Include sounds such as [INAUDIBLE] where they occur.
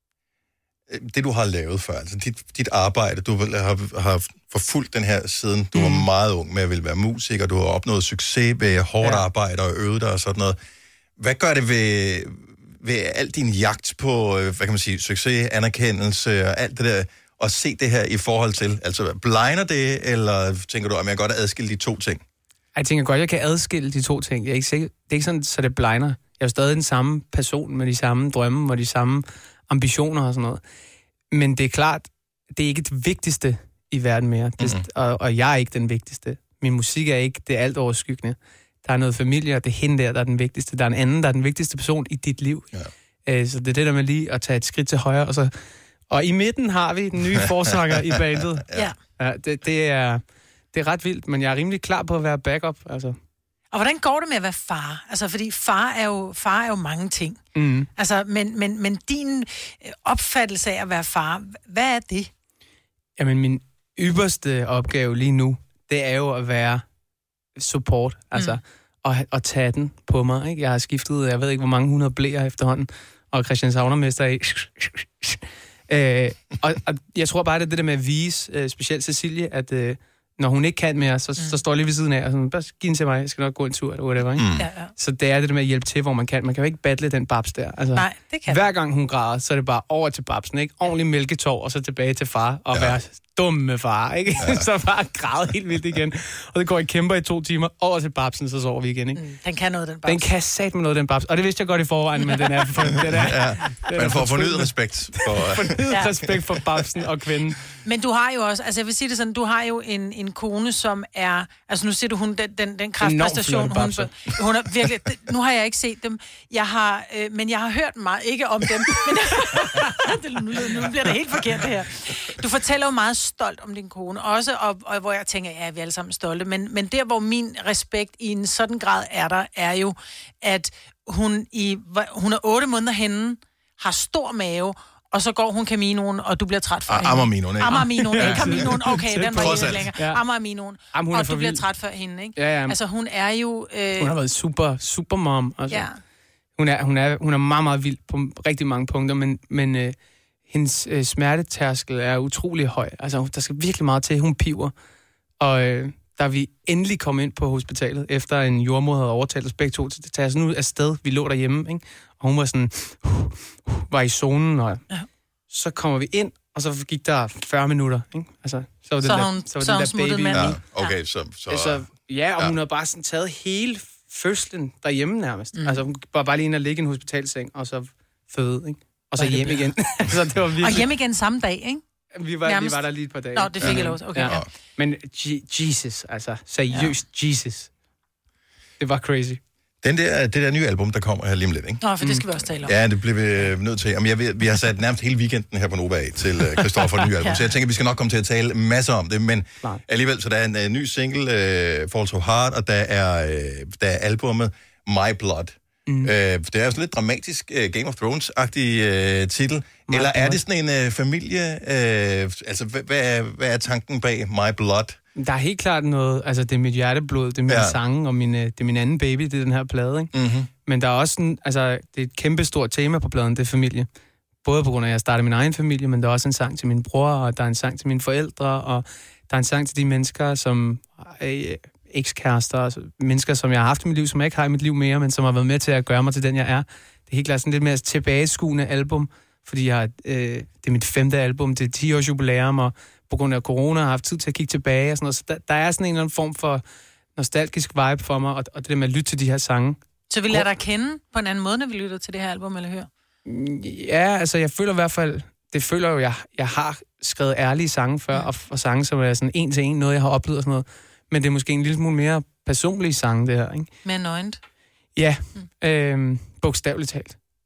øh, det du har lavet før, altså dit, dit arbejde, du har, har forfulgt den her siden du mm. var meget ung med at ville være musiker, du har opnået succes ved hårdt ja. Arbejde og øvet dig og sådan noget. Hvad gør det ved, ved al din jagt på, øh, hvad kan man sige, succes, anerkendelse og alt det der, at se det her i forhold til? Altså, blinder det, eller tænker du, at jeg godt adskille de to ting? Jeg tænker godt, jeg kan adskille de to ting. Jeg er ikke sikker, det er ikke sådan, så det blegner. Jeg er jo stadig den samme person med de samme drømme og de samme ambitioner og sådan noget. Men det er klart, det er ikke det vigtigste i verden mere. Det, Mhm. og, og jeg er ikke den vigtigste. Min musik er ikke det alt overskyggende. Der er noget familie, og det er hende der, der er den vigtigste. Der er en anden, der er den vigtigste person i dit liv. Ja. Øh, så det er det der med lige at tage et skridt til højre. Og, så, og i midten har vi den nye [LAUGHS] forsanger i bandet. Ja. Ja, det, det, er, det er ret vildt, men jeg er rimelig klar på at være backup. Altså. Og hvordan går det med at være far? Altså, fordi far er jo, far er jo mange ting. Mm. Altså, men, men, men din øh, opfattelse af at være far, hvad er det? Jamen, min ypperste opgave lige nu, det er jo at være support. Altså, mm. og, og tage den på mig. Ikke? Jeg har skiftet, jeg ved ikke, hvor mange hundrede blæer efterhånden, og Christian Savnermester er i... øh, og, og jeg tror bare, det er det der med at vise, øh, specielt Cecilie, at øh, når hun ikke kan mere, så, mm. så står jeg lige ved siden af, og sådan, bare giv den til mig, jeg skal nok gå en tur, eller whatever. Ikke? Mm. Ja, ja. Så det er det der med at hjælpe til, hvor man kan. Man kan jo ikke battle den babs der. Altså, Nej, det kan Hver gang hun græder, så er det bare over til babsen, ikke? Ordentlig mælketår, og så tilbage til far, og ja. være dumme far, ikke? Ja. [LAUGHS] så bare græde helt vildt igen. Og det går i kæmper i to timer, over til babsen, så sover vi igen, ikke? Mm, den kan noget, den bare. Den kan sat med noget, den babs. Og det vidste jeg godt i forvejen, men den er... For, den er Ja, man får fornyet respekt for... [LAUGHS] fornyet Ja. respekt for babsen og kvinden. Men du har jo også, altså jeg vil sige det sådan, du har jo en, en kone, som er, altså nu siger du, hun, den, den, den kraftpræstation, hun, hun er virkelig, nu har jeg ikke set dem, jeg har, øh, men jeg har hørt meget, ikke om dem, men [LAUGHS] det, nu, nu bliver det helt forkert det her. Du fortæller jo meget stolt om din kone, også, og, og hvor jeg tænker, ja, vi er alle sammen stolte, men, men der, hvor min respekt i en sådan grad er der, er jo, at hun, i, hun er otte måneder henne, har stor mave, og så går hun Caminoen, og du bliver træt for Ah, hende. Ammerminoen, ikke? Ammerminoen, ikke. Caminoen. [LAUGHS] Okay, den var ikke længere. Ja. Jamen, er og du bliver træt for hende, ikke? Ja, ja. Altså, hun er jo... Øh, Hun har været super, super mom. Altså. Ja. Hun, er, hun, er, hun er meget, meget vild på rigtig mange punkter, men, men øh, hendes øh, smertetærskel er utrolig høj. Altså, der skal virkelig meget til. Hun piver. Og øh, da vi endelig kom ind på hospitalet, efter en jordmor havde overtalt os begge to til at tage os nu afsted. Vi lå derhjemme, ikke? Og hun var sådan, var i zonen, og ja. så kommer vi ind, og så gik der 40 minutter, ikke? Altså, så var det Så der, har hun- var så hun smuttet manden. Ja, okay, så... så Altså, ja, og ja. hun har bare sådan taget hele fødslen derhjemme nærmest. Mm. Altså, hun var bare lige inde og ligge i en hospitalseng, og så føde, ikke? Og så hjem igen. [LAUGHS] så det var virkelig... Og hjem igen samme dag, ikke? Vi var, vi Nærmest. var der lige et par dage. Nå, det fik jeg lov. Okay, ja. Men Je- Jesus, altså seriøst ja. Jesus. Det var crazy. Den der, det der nye album, der kommer her lige om lidt, ikke? Nå, for det skal vi også tale om. Ja, det bliver vi øh, nødt til. Jamen, jeg vi har sat nærmest hele weekenden her på Nova af til uh, Christoffer nye [LAUGHS] album, Ja. så jeg tænker, vi skal nok komme til at tale masser om det, men Nej. alligevel, så der er en uh, ny single, uh, Fall So Hard, og der er, uh, der er albumet My Blood. Mm. Uh, det er jo sådan lidt dramatisk uh, Game of Thrones-agtig uh, titel. My Eller er det sådan en uh, familie... Uh, altså, hvad, hvad, er, hvad er tanken bag My Blood? Der er helt klart noget, altså det er mit hjerteblod, det er mine Ja. sange, og min, øh, det er min anden baby, det er den her plade, ikke? Mm-hmm. Men der er også sådan, altså det er et kæmpe stort tema på pladen, det er familie. Både på grund af, at jeg startede min egen familie, men der er også en sang til min bror, og der er en sang til mine forældre, og der er en sang til de mennesker, som ekskærester, altså mennesker, som jeg har haft i mit liv, som jeg ikke har i mit liv mere, men som har været med til at gøre mig til den, jeg er. Det er helt klart sådan lidt mere tilbageskuende album, fordi jeg øh, det er mit femte album, det er 10 års jubilæum, og på grund af corona har jeg haft tid til at kigge tilbage og sådan noget. Så der, der er sådan en eller anden form for nostalgisk vibe for mig, og, og det der med at lytte til de her sange. Så vi lader dig kende på en anden måde, når vi lytter til det her album, eller hører? Ja, altså jeg føler i hvert fald, det føler jo, jeg, jeg har skrevet ærlige sange før, og, og sange, som er sådan en til en, noget jeg har oplevet og sådan noget. Men det er måske en lille smule mere personlige sange, det her, ikke? Mere nøgent. Ja, øhm, bogstaveligt talt.